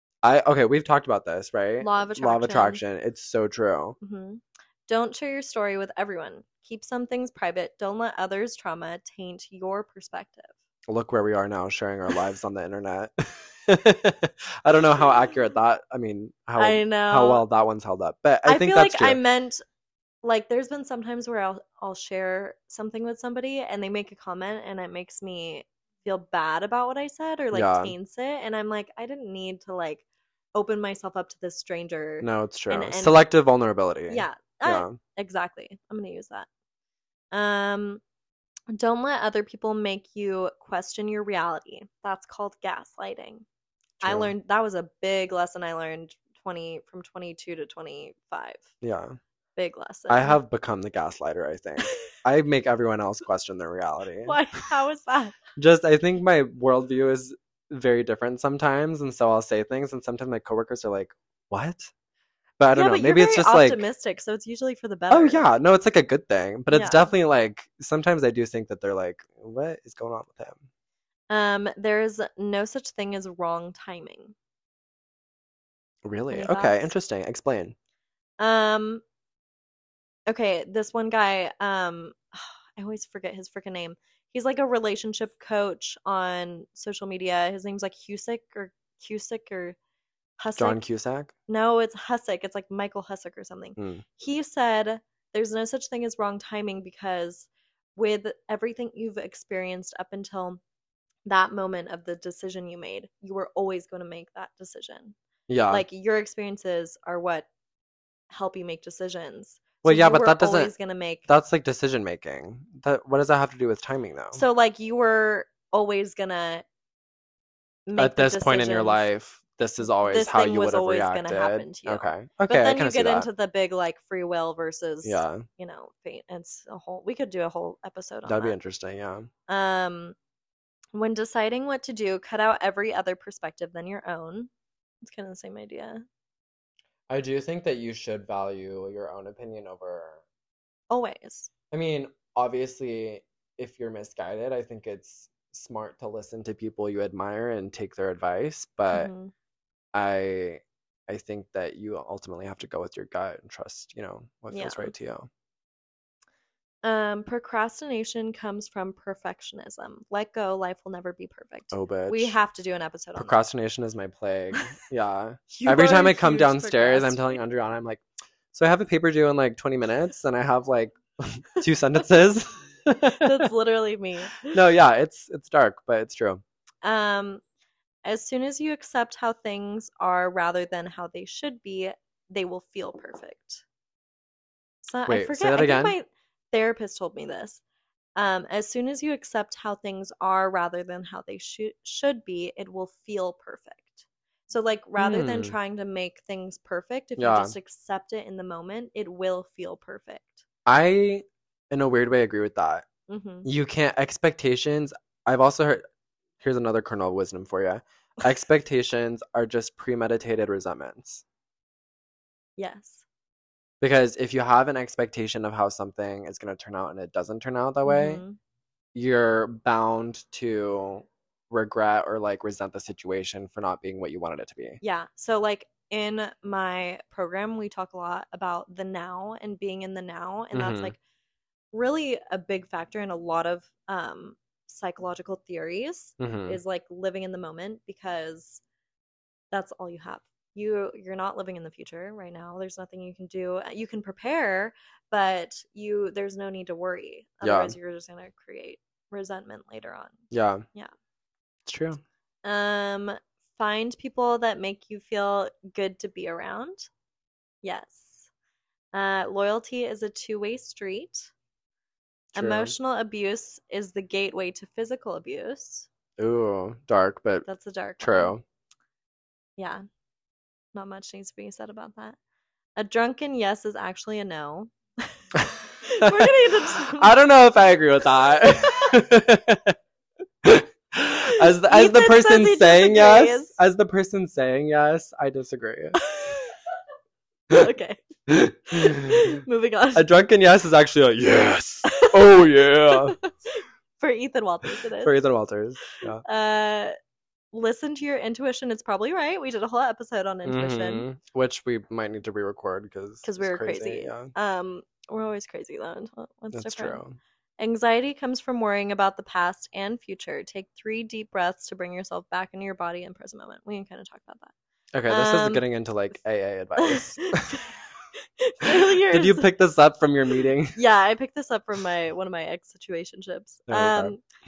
I okay, we've talked about this, right? Law of attraction. Law of attraction. It's so true. hmm Don't share your story with everyone. Keep some things private. Don't let others' trauma taint your perspective. Look where we are now, sharing our lives on the internet. I don't know how accurate that. I mean, how I know. how well that one's held up, but I, I think feel that's like true. I meant like there's been some times where I'll I'll share something with somebody and they make a comment and it makes me feel bad about what I said or like Yeah. taints it and I'm like I didn't need to like open myself up to this stranger. no, it's true. and- and- Selective vulnerability. Yeah. I- Yeah. exactly. I'm going to use that. Um don't let other people make you question your reality. That's called gaslighting. I true. learned that was a big lesson I learned 20 from 22 to 25. Yeah. Big lesson. I have become the gaslighter, I think. I make everyone else question their reality. Why? How is that? Just, I think my worldview is very different sometimes. And so I'll say things, and sometimes my coworkers are like, what? But I don't yeah, know. But Maybe you're it's very just like, optimistic, so it's usually for the better. oh, yeah, no, it's like a good thing. But it's Yeah. definitely like, sometimes I do think that they're like, what is going on with him? Um, there is no such thing as wrong timing. Really? Any Okay, thoughts? interesting. Explain. Um, okay, this one guy. Um, I always forget his freaking name. He's like a relationship coach on social media. His name's like Husick or Cusick or Husick. John Cusack? No, it's Husick. It's like Michael Husick or something. Hmm. He said there's no such thing as wrong timing because with everything you've experienced up until that moment of the decision you made, you were always going to make that decision. Yeah. Like your experiences are what help you make decisions. well, yeah, you but were that doesn't, always going to make that's like decision making. That What does that have to do with timing, though? So like you were always going to make at the this point in your decisions life this is always This how thing you was would have always gonna reacted. happen to you. Okay. Okay. But I then kinda you see get that. into the big like free will versus yeah, you know fate. It's a whole. We could do a whole episode on that'd be that. interesting. Yeah. Um, when deciding what to do, cut out every other perspective than your own. It's kind of the same idea. I do think that you should value your own opinion over Always. I mean, obviously, if you're misguided, I think it's smart to listen to people you admire and take their advice, but Mhm. I I think that you ultimately have to go with your gut and trust, you know, what feels Yeah. right to you. Um, procrastination comes from perfectionism. Let go. Life will never be perfect. Oh, bitch. we have to do an episode on that. procrastination is my plague. Yeah. You Every are time a I come huge downstairs, I'm procrast- telling Adriana, I'm like, so I have a paper due in like 20 minutes and I have like two sentences. That's literally me. no, yeah, it's it's dark, but it's true. Um, as soon as you accept how things are rather than how they should be, they will feel perfect. So I Wait, say forget. that I again. think my therapist told me this. Um, as soon as you accept how things are rather than how they should should be, it will feel perfect. So like rather than Hmm. trying to make things perfect, if Yeah. you just accept it in the moment, it will feel perfect. I in a weird way agree with that. hmm you can't expectations i've also heard here's another kernel of wisdom for you expectations are just premeditated resentments Yes. because if you have an expectation of how something is going to turn out and it doesn't turn out that way Mhm. you're bound to regret or like resent the situation for not being what you wanted it to be Yeah. So, like in my program, we talk a lot about the now and being in the now. And that's Mhm. like really a big factor in a lot of um, psychological theories Mhm. is like living in the moment because that's all you have. You you're not living in the future right now. There's nothing you can do. You can prepare, but you there's no need to worry. Yeah. Otherwise, you're just gonna create resentment later on. yeah Yeah. it's true Um, find people that make you feel good to be around. Yes. Uh, loyalty is a two-way street. True. Emotional abuse is the gateway to physical abuse. ooh dark but That's a dark one. true Yeah. Not much needs to be said about that. A drunken yes is actually a no. We're gonna get into I don't know if I agree with that. as the, as the Ethan says person he saying yes, disagrees. as the person saying yes, I disagree. Okay. a Moving on. drunken yes is actually a yes. Oh yeah. For Ethan Walters it is. For Ethan Walters. Yeah. uh listen to your intuition it's probably right we did a whole episode on intuition Mhm. Which we might need to re-record because because we were crazy, Yeah. um we're always crazy though until it's That's different true. anxiety comes from worrying about the past and future take three deep breaths to bring yourself back into your body and present moment we can kind of talk about that Okay, this Um, Oh, is getting into like AA advice. failures Did you pick this up from your meeting? yeah i picked this up from my one of my ex situationships Oh, okay. um